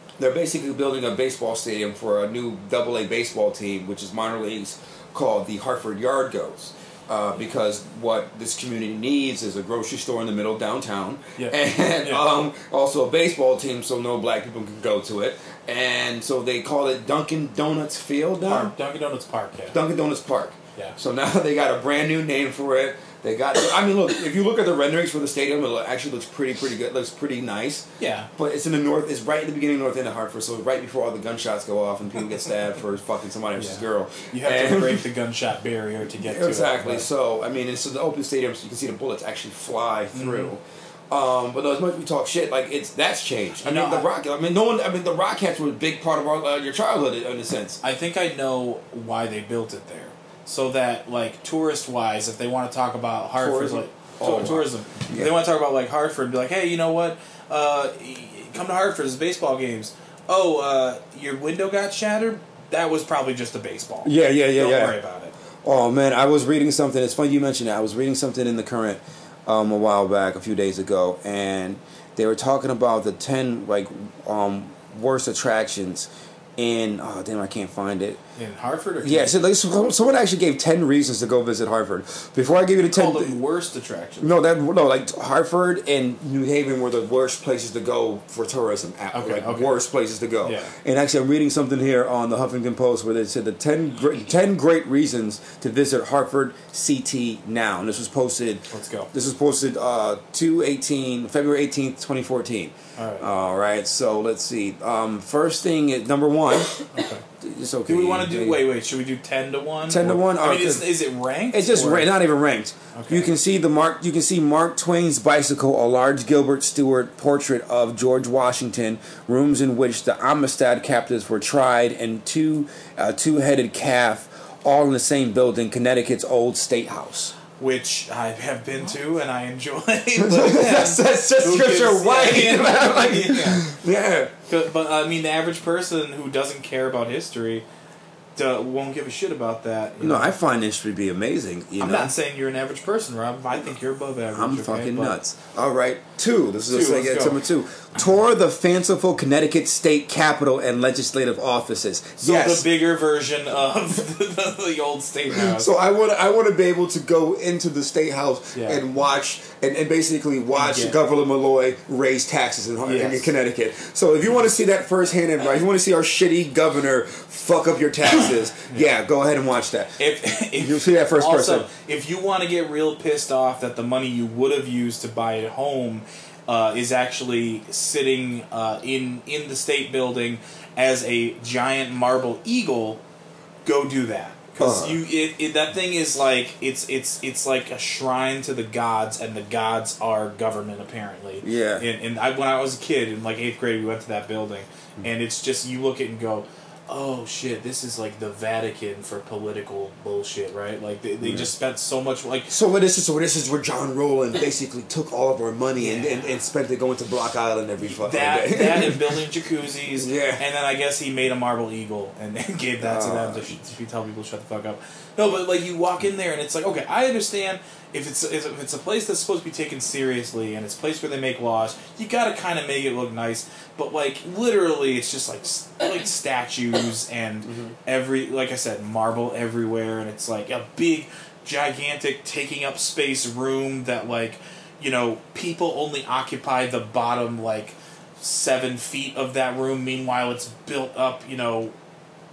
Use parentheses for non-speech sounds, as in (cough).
They're basically building a baseball stadium for a new Double A baseball team, which is minor leagues, called the Hartford Yard Goats. Uh, because what this community needs is a grocery store in the middle of downtown, Yeah. (laughs) and Yeah. um, also a baseball team, so no black people can go to it. And so they call it Dunkin' Donuts Field now. Park, Dunkin' Donuts Park, yeah. Dunkin' Donuts Park. Yeah. So now (laughs) they got a brand new name for it. They got. I mean, look. If you look at the renderings for the stadium, it actually looks pretty, pretty good. looks pretty nice. Yeah. But it's in the north. It's right at the beginning of north end of Hartford, so right before all the gunshots go off and people get stabbed for (laughs) fucking somebody else's Yeah. girl. You have And- to break (laughs) the gunshot barrier to get to it. exactly. So I mean, it's an open stadium, so you can see the bullets actually fly Mm-hmm. through. Um, but as much as we talk shit, like it's that's changed. I You mean, know, the Rock. I mean, no one. I mean, the rock Rockettes were a big part of our, uh, your childhood in a sense. I think I know why they built it there. So that, like, tourist wise, if they want to talk about Hartford, Tourism? like, Oh, tourism, if Yeah. they want to talk about, like, Hartford, be like, hey, you know what? Uh, come to Hartford, there's baseball games. Oh, uh, your window got shattered? That was probably just a baseball. Yeah, yeah, yeah, Don't yeah. worry about it. Oh man, I was reading something. It's funny you mentioned that. I was reading something in the Courant um, a while back, a few days ago, and they were talking about the ten like um, worst attractions in. Oh damn, I can't find it. In Hartford or Yeah, so like, so- someone actually gave ten reasons to go visit Hartford. Before I give you the ten, worst attractions. no, that no, like Hartford and New Haven were the worst places to go for tourism. at- Okay, like okay. worst places to go. Yeah. And actually, I'm reading something here on the Huffington Post where they said the 10 great, 10 great reasons to visit Hartford CT now. And this was posted. Let's go. This was posted uh, 218 February 18th, 2014. All right. All right. So let's see. Um, first thing is number one. Okay. It's okay. Do we want to do? Wait, wait. Should we do ten to one? 10 to one? I mean, Oh, is, is it ranked? It's just ra- not even ranked. Okay. You can see the Mark. You can see Mark Twain's bicycle, a large Gilbert Stuart portrait of George Washington, rooms in which the Amistad captives were tried, and two uh, two-headed calf, all in the same building, Connecticut's old state house. Which I have been to and I enjoy. (laughs) but (laughs) that's that's just scripture white. yeah, (laughs) Like, yeah. yeah. But, I mean, the average person who doesn't care about history won't give a shit about that. you No, know? I find history to be amazing. You I'm know? not saying you're an average person, Rob. I think you're above average. I'm okay? fucking But- nuts. All right, two. This is Two, a let's second number two. Tour the fanciful Connecticut state capitol and legislative offices. So yes. the bigger version of (laughs) the, old state house. So I want I want to be able to go into the state house Yeah. and watch and, and basically watch Yeah. Governor Malloy raise taxes in, in Connecticut. So if you want to see that firsthand advice, you want to see our shitty governor fuck up your (laughs) taxes, yeah. go ahead and watch that. if, if You'll see that first also, person. if you want to get real pissed off that the money you would have used to buy a home uh, is actually sitting uh, in in the state building as a giant marble eagle, go do that because Uh. you it, it that thing is like it's it's it's like a shrine to the gods and the gods are government apparently. Yeah. And, and I, when I was a kid in like eighth grade, we went to that building, Hmm. and it's just you look at it and go. Oh shit! This is like the Vatican for political bullshit, right? Like they, they just spent so much like So what this is so this is where John Rowland basically took all of our money and, and, and spent it going to Block Island every fucking that day. that and (laughs) building jacuzzis. Yeah. And then I guess he made a marble eagle and then (laughs) gave that to them ah. to, Oh. to tell people to shut the fuck up. No, but like you walk in there and it's like, okay, I understand if it's if it's a place that's supposed to be taken seriously and it's a place where they make laws, you got to kind of make it look nice. But like literally, it's just like like statues (laughs) and Mm-hmm. every like I said, marble everywhere, and it's like a big, gigantic, taking up space room that like you know people only occupy the bottom like seven feet of that room. Meanwhile, it's built up you know